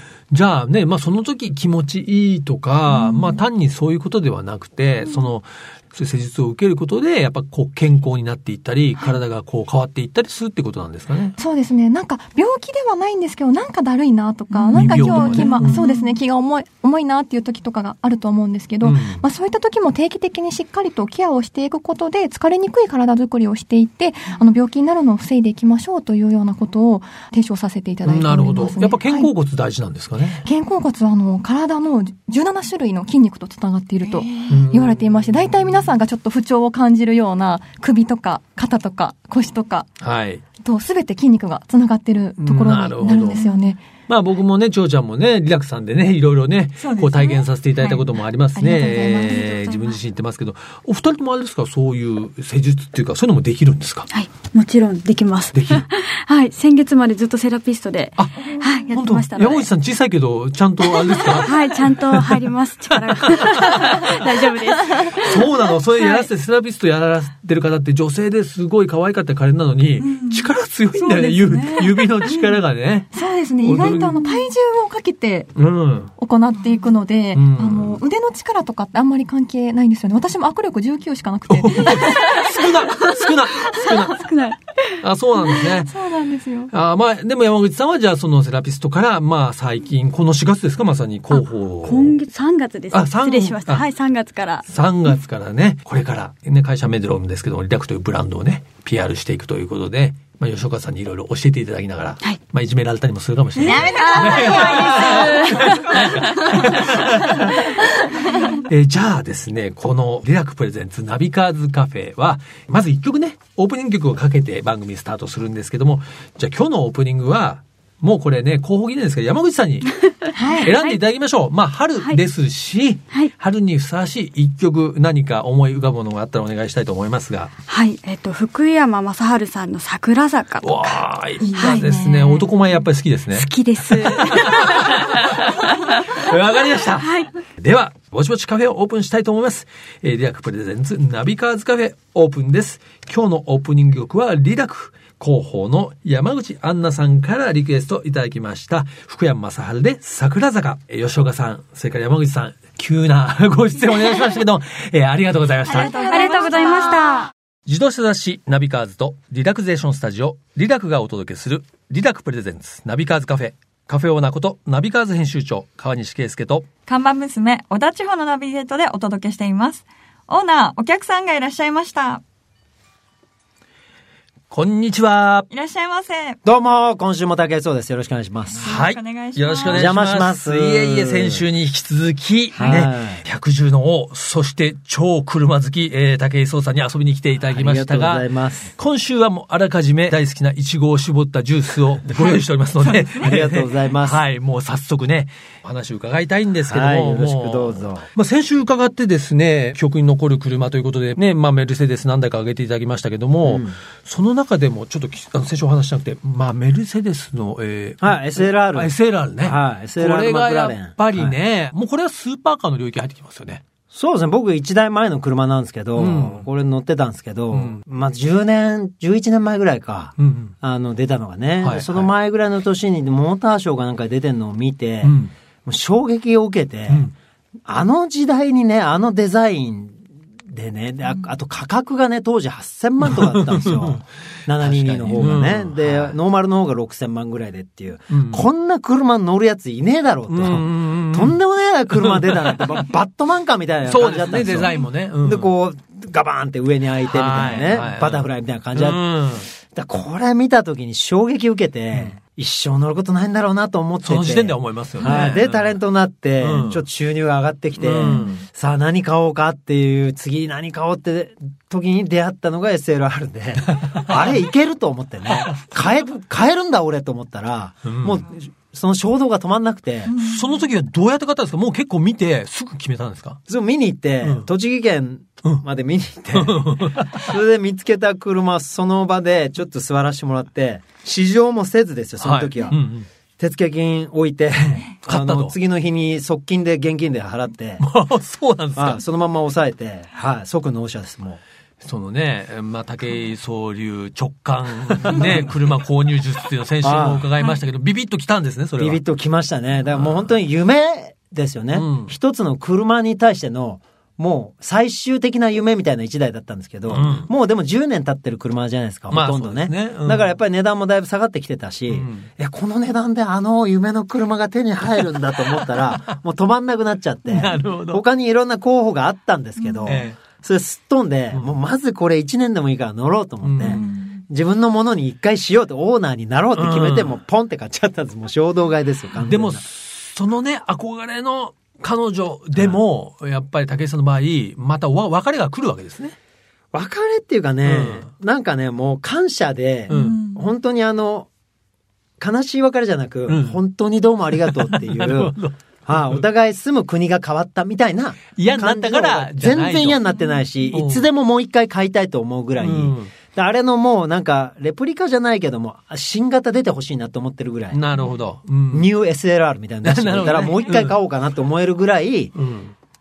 じゃあね、まあその時気持ちいいとか、まあ単にそういうことではなくて、その、そういう施術を受けることで、やっぱこう健康になっていったり、体がこう変わっていったりするってことなんですかね。そうですね。なんか、病気ではないんですけど、なんかだるいなとか、うんなんか耳病とか今ねう日、気まんそうですね、気が重い、重いなっていう時とかがあると思うんですけど、うんまあ、そういった時も定期的にしっかりとケアをしていくことで、疲れにくい体づくりをしていって、あの、病気になるのを防いでいきましょうというようなことを提唱させていただいておなります、るね。ほど。やっぱ肩はい甲骨大事なんですかね。肩甲骨はあの体の17種類の筋肉とつながっているとうん言われていまして、大体皆さんがちょっと不調を感じるような首とか肩とか腰とかはい。と全て筋肉がつながっているところなるほどになるんですよね。まあ僕もね、ちょうちゃんもね、リラクさんでね、いろいろそうね、ですねこう体験させていただいたこともありますね。はいありがとうございますえー自分自身言ってますけど、お二人ともあれですか、そういう施術っていうか、そういうのもできるんですかはい。もちろんできます。でき る。はい。先月までずっとセラピストで、あはい、やっ本て当ましたの山で口。さん小さいけど、ちゃんとあれですか はい、ちゃんと 入ります。力が。大丈夫です。そうなの、それやらせて、セラピストやらってる方って女性ですごい可愛かったカレンなのに、力強いんだよねそうですねゆ指の力がね。そうですね。意外とあの体重をかけて うん。行っていくので、うんあの腕の力とかってあんまり関係ないんですよね。私も握力19しかなくて。少な少な少な少ない。あ、そうなんですね。そうなんですよ。あーまあ、でも山口さんはじゃあそのセラピストから、まあ最近、この4月ですかまさに広報を。今月、3月です。あ3失礼しました。あはい、3月から。 3月からね、これから、ね、会社メドロームですけども、リラクというブランドをね、PR していくということで、まあ、吉岡さんにいろいろ教えていただきながら、はいまあ、いじめられたりもするかもしれない。えーじゃあですね、このリラクプレゼンツナビカーズカフェは、まず1曲ね、オープニング曲をかけて番組スタートするんですけども、じゃあ今日のオープニングは、もうこれね、候補議連ですけど、山口さ んに選んでいただきましょう。まあ、春ですし、はい春にふさわしい一曲、何か思い浮かぶものがあったらお願いしたいと思いますが。はい、えっと、福山雅治さんの桜坂とか。わあ、いいですね。はい男前やっぱり好きですね好。きです。わかりました。では、ぼちぼちカフェをオープンしたいと思います。えーリラクプレゼンツナビカーズカフェオープンです。今日のオープニング曲はリラク。広報の山口杏奈さんからリクエストいただきました。福山雅治で桜坂。えー吉岡さん、それから山口さん、急なご出演お願いしましたけど、えーありがとうございました。ありがとうございました。自動車雑誌ナビカーズとリラクゼーションスタジオリラクがお届けするリラクプレゼンツナビカーズカフェ。カフェオーナーことナビカーズ編集長川西圭介と看板娘、小田地方のナビゲートでお届けしています。オーナー、お客さんがいらっしゃいました。こんにちは。いらっしゃいませ。どうも、今週も竹井壮です。よろしくお願いします。はい。よろしくお願いしますよろしくお願いしお邪ま魔す。しますいえいえ、先週に引き続き、はね、百獣の王、そして超車好き、えー、武井壮さんに遊びに来ていただきましたが、ありがとうございます今週はもうあらかじめ大好きなイチゴを絞ったジュースをご用意しておりますので、 ありがとうございますはい、もう早速ね、お話を伺いたいんですけども、はいよろしくもどうぞまあ、先週伺ってですね、記憶に残る車ということで、ね、まあ、メルセデス何台か挙げていただきましたけども、その中でもちょっときあの先週お話ししなくて、まあ、メルセデスの、えーはあい、SLR。 SLR ね。はい、SLR これがやっぱりマクラーレン。はね、いもうこれはスーパーカーの領域入ってきますよね。そうですね、僕一台前の車なんですけど、うんこれ乗ってたんですけど、うんまあ10年、11年前ぐらいか、うんあの、出たのがね、はいその前ぐらいの年にモーターショーがなんかで出てるのを見て、うん。もう衝撃を受けて、うんあの時代にね、あのデザインでね、でああと価格がね、当時8000万とかだったんですよ。722の方がね。うんで、はいノーマルの方が6000万ぐらいでっていう、うんこんな車乗るやついねえだろうと。うんとんでもねえ車出たなって、ばバットマンかみたいなそう感でじだすったんでね、すよ。デザインもね。うんで、こう、ガバーンって上に開いてみたいなね、はいはいバタフライみたいな感じだった。うんだからこれ見た時に衝撃受けて、一生乗ることないんだろうなと思ってて。その時点では思いますよね。はい。で、タレントになって、うんちょっと収入が上がってきて、うんさあ何買おうかっていう、次何買おうって時に出会ったのが SLR で、あれいけると思ってね、買え、買えるんだ俺と思ったら、うんもう、その衝動が止まんなくて、その時はどうやって買ったんですかもう結構見て、すぐ決めたんですかそう見に行って、うん栃木県まで見に行って、 それで見つけた車、その場でちょっと座らせてもらって、試乗もせずですよ、その時は。いうんうん手付金置いて、買あったとの、次の日に側金で現金で払って、あそうなんです はかい、。そのまんま押さえて、はい、即納車です、もう。そのね、まあ、武井総流直感、 ね、車購入術っていうのを先週も伺いましたけど、ビビッときたんですね、それは。ビビッときましたね。だからもう本当に夢ですよね。うん一つの車に対しての、もう最終的な夢みたいな一台だったんですけど、うんもうでも10年経ってる車じゃないですか、まあほとんどね。そうですねうんだからやっぱり値段もだいぶ下がってきてたし、んいや、この値段であの夢の車が手に入るんだと思っ たら、もう止まんなくなっちゃって、なるほど他にいろんな候補があったんですけど、ええそれすっ飛んで、もうまずこれ1年でもいいから乗ろうと思って、自分のものに一回しようとオーナーになろうって決めて、うんもうポンって買っちゃったんです。もう衝動買いですよ、完全でなも、そのね、憧れの彼女でも、やっぱり武井さんの場合、またわ別れが来るわけですね。別れっていうかね、なんかね、もう感謝で、うん本当にあの、悲しい別れじゃなく、うん本当にどうもありがとうってい なるほうど、はいお互い住む国が変わったみたいな。嫌になったからじゃ全ないと然嫌になってないし、うんいつでももう一回買いたいと思うぐらい、うんであれのもうなんか、レプリカじゃないけども、新型出てほしいなと思ってるぐらい。なるほど。うん。ニュー SLR みたいなの出してくれた なるら、ほどねもう一回買おうかなって思えるぐらい、うん